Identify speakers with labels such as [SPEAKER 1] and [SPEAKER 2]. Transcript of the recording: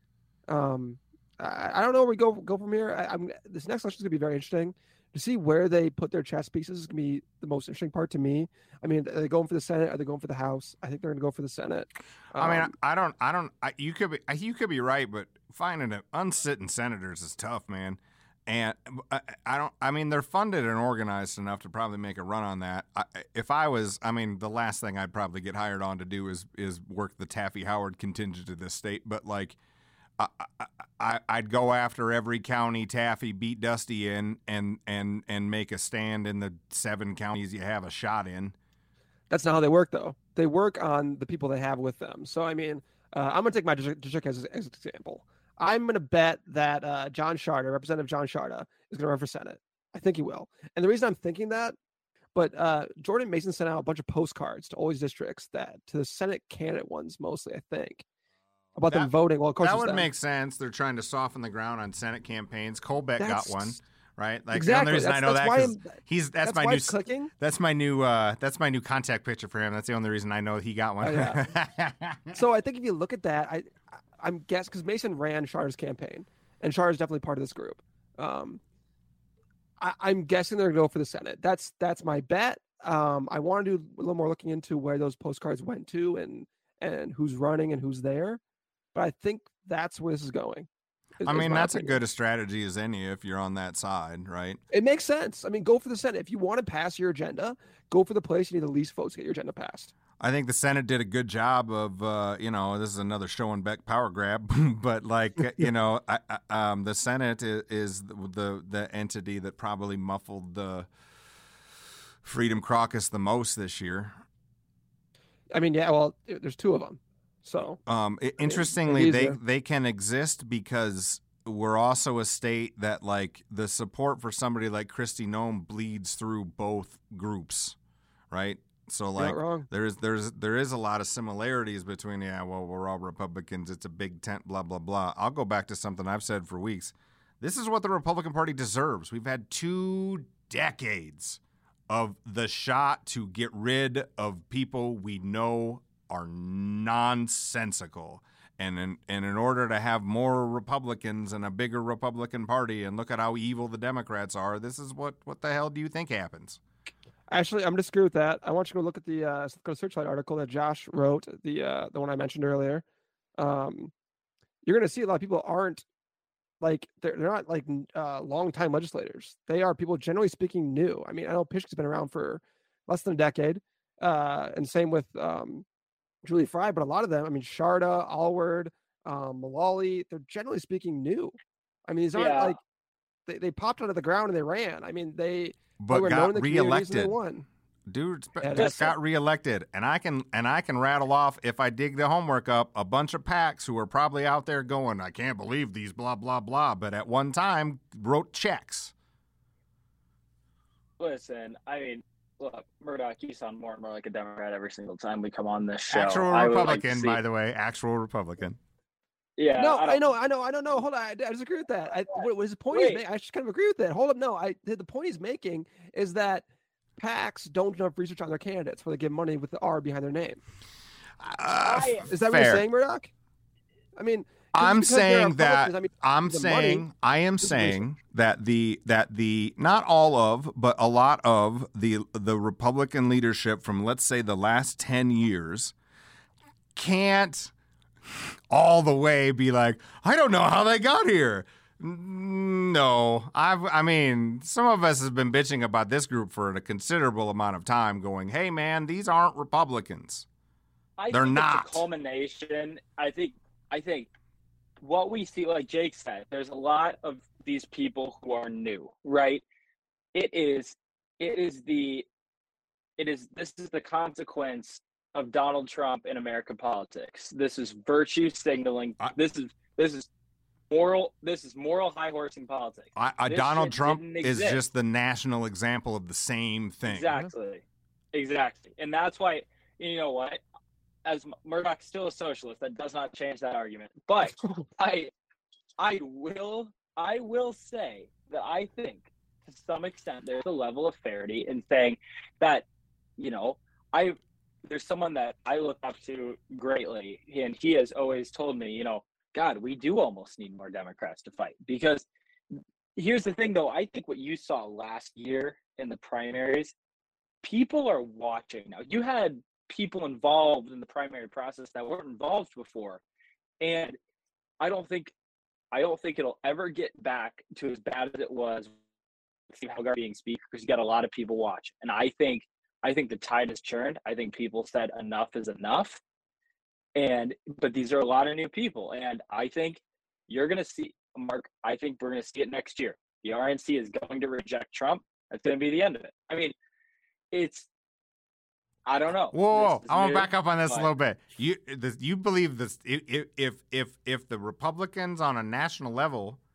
[SPEAKER 1] Um, I, I don't know where we go go from here. I, I'm this next election is gonna be very interesting to see where they put their chess pieces. Is gonna be the most interesting part to me. I mean, are they going for the Senate? Are they going for the House? I think they're gonna go for the Senate.
[SPEAKER 2] I mean,
[SPEAKER 1] Um,
[SPEAKER 2] I don't, I don't. I, you could be, you could be right, but finding a unsitting senators is tough, man. And I, I don't. I mean, they're funded and organized enough to probably make a run on that. I, if I was, I mean, the last thing I'd probably get hired on to do is is work the Taffy Howard contingent of this state. But like, I, I, I'd go after every county Taffy beat Dusty in, and and and make a stand in the seven counties you have a shot in.
[SPEAKER 1] That's not how they work, though. They work on the people they have with them. So, I mean, uh, I'm going to take my district district as, as example. I'm going to bet that uh, John Sharda, Representative John Sharda, is going to run for Senate. I think he will. And the reason I'm thinking that, but uh, Jordan Mason sent out a bunch of postcards to all these districts that to the Senate candidate ones mostly, I think, about them voting. Well, of course,
[SPEAKER 2] that would
[SPEAKER 1] them.
[SPEAKER 2] make sense. They're trying to soften the ground on Senate campaigns. Colbeck
[SPEAKER 1] That's-
[SPEAKER 2] got one, right? Like
[SPEAKER 1] Exactly.
[SPEAKER 2] the only reason I know that
[SPEAKER 1] why
[SPEAKER 2] 'cause
[SPEAKER 1] I'm-
[SPEAKER 2] he's that's,
[SPEAKER 1] that's
[SPEAKER 2] my new
[SPEAKER 1] clicking.
[SPEAKER 2] That's my new uh that's my new contact picture for him. That's the only reason I know he got one.
[SPEAKER 1] Oh, yeah. so I think if you look at that, I I'm guess because Mason ran Sharda's campaign, and Sharda's definitely part of this group. Um, I, I'm guessing they're gonna go for the Senate. That's that's my bet. Um, I want to do a little more looking into where those postcards went to and and who's running and who's there. But I think that's where this is going. is-
[SPEAKER 2] I mean, that's as
[SPEAKER 1] opinion.
[SPEAKER 2] good a strategy as any if you're on that side, right?
[SPEAKER 1] It makes sense. I mean, go for the Senate. If you want to pass your agenda, go for the place you need the least votes to get your agenda passed.
[SPEAKER 2] I think the Senate did a good job of, uh, you know, this is another Schoenbeck power grab, but like, you know, I, I, um, the Senate is, is the, the the entity that probably muffled the Freedom Caucus the most this year.
[SPEAKER 1] I mean, yeah. Well, there's two of them, so
[SPEAKER 2] Um, i-
[SPEAKER 1] mean,
[SPEAKER 2] interestingly, they
[SPEAKER 1] easier.
[SPEAKER 2] they can exist because we're also a state that like the support for somebody like Kristi Noem bleeds through both groups, right? So like there is there's there is a lot of similarities between yeah, well we're all Republicans, it's a big tent, blah blah blah. I'll go back to something I've said for weeks. This is what the Republican Party deserves. We've had two decades of the shot to get rid of people we know are nonsensical. And in, and in order to have more Republicans and a bigger Republican Party, and look at how evil the Democrats are, this is what what the hell do you think happens?
[SPEAKER 1] Actually, I'm going to screw with that. I want you to go look at the uh, South Dakota Searchlight article that Josh wrote, the uh, the one I mentioned earlier. Um, you're going to see a lot of people aren't like they're, they're not like uh, long time legislators. They are people generally speaking new. I mean, I know Pischke's been around for less than a decade, uh, and same with um, Julie Frye. But a lot of them, I mean, Sharda, Aylward, um, Mulally, they're generally speaking new. I mean, these aren't
[SPEAKER 3] Yeah.
[SPEAKER 1] like they, they popped out of the ground and they ran. I mean, they
[SPEAKER 2] But
[SPEAKER 1] were
[SPEAKER 2] got
[SPEAKER 1] the
[SPEAKER 2] reelected.
[SPEAKER 1] They.
[SPEAKER 2] Dude
[SPEAKER 1] Yeah,
[SPEAKER 2] just
[SPEAKER 1] that's-
[SPEAKER 2] got reelected, and I can and I can rattle off if I dig the homework up a bunch of packs who are probably out there going, I can't believe these blah blah blah, but at one time wrote checks.
[SPEAKER 3] listen, I mean, look, Murdoch, you sound more and more like a Democrat every single time we come on this show.
[SPEAKER 2] Actual
[SPEAKER 3] I would like
[SPEAKER 2] Republican,
[SPEAKER 3] see-
[SPEAKER 2] by the way. Actual Republican.
[SPEAKER 3] Yeah.
[SPEAKER 1] no,
[SPEAKER 3] I
[SPEAKER 1] I, know, I know, I don't know. Hold on, I, I disagree with that. I, what was his point? He's
[SPEAKER 3] Wait.
[SPEAKER 1] ma- I just kind of agree with that. Hold up, no, I the the point he's making is that PACs don't do enough research on their candidates where they give money with the R behind their name.
[SPEAKER 2] Uh,
[SPEAKER 1] Is that what you're saying, Murdoch? I mean,
[SPEAKER 2] I'm saying that
[SPEAKER 1] I mean,
[SPEAKER 2] I'm saying
[SPEAKER 1] money
[SPEAKER 2] I am
[SPEAKER 1] is the reason.
[SPEAKER 2] saying that the that the not all of but a lot of the the Republican leadership from let's say the last 10 years can't all the way be like I don't know how they got here. No, I've I mean some of us have been bitching about this group for a considerable amount of time going, "Hey man, these aren't Republicans."
[SPEAKER 3] I
[SPEAKER 2] They're
[SPEAKER 3] think
[SPEAKER 2] not.
[SPEAKER 3] It's a culmination. I think. I think what we see, like Jake said, there's a lot of these people who are new, right? It is. It is the. It is. This is the consequence of Donald Trump in American politics. This is virtue signaling. this is. This is moral. This is moral high horsing politics.
[SPEAKER 2] I, I, Donald Trump is just the national example of the same thing.
[SPEAKER 3] Exactly. Exactly. And that's why, you know what? As Murdoch's still a socialist, that does not change that argument. But I I will I will say that I think to some extent there's a level of fairity in saying that, you know, I there's someone that I look up to greatly, and he has always told me, you know, God, we do almost need more Democrats to fight. Because here's the thing though i think what you saw last year in the primaries people are watching now. You had people involved in the primary process that weren't involved before and i don't think i don't think it'll ever get back to as bad as it was Steve Haugaard being speaker because you got a lot of people watch and i think i think the tide has churned. I think people said enough is enough. And but these are a lot of new people. And i think you're going to see mark i think we're going to see it next year. The rnc is going to reject trump. That's going to be the end of it. I mean it's i don't know.
[SPEAKER 2] Whoa, whoa,
[SPEAKER 3] This is
[SPEAKER 2] I want to back up on this a little bit. You this, you believe this if if if if the Republicans on a national level,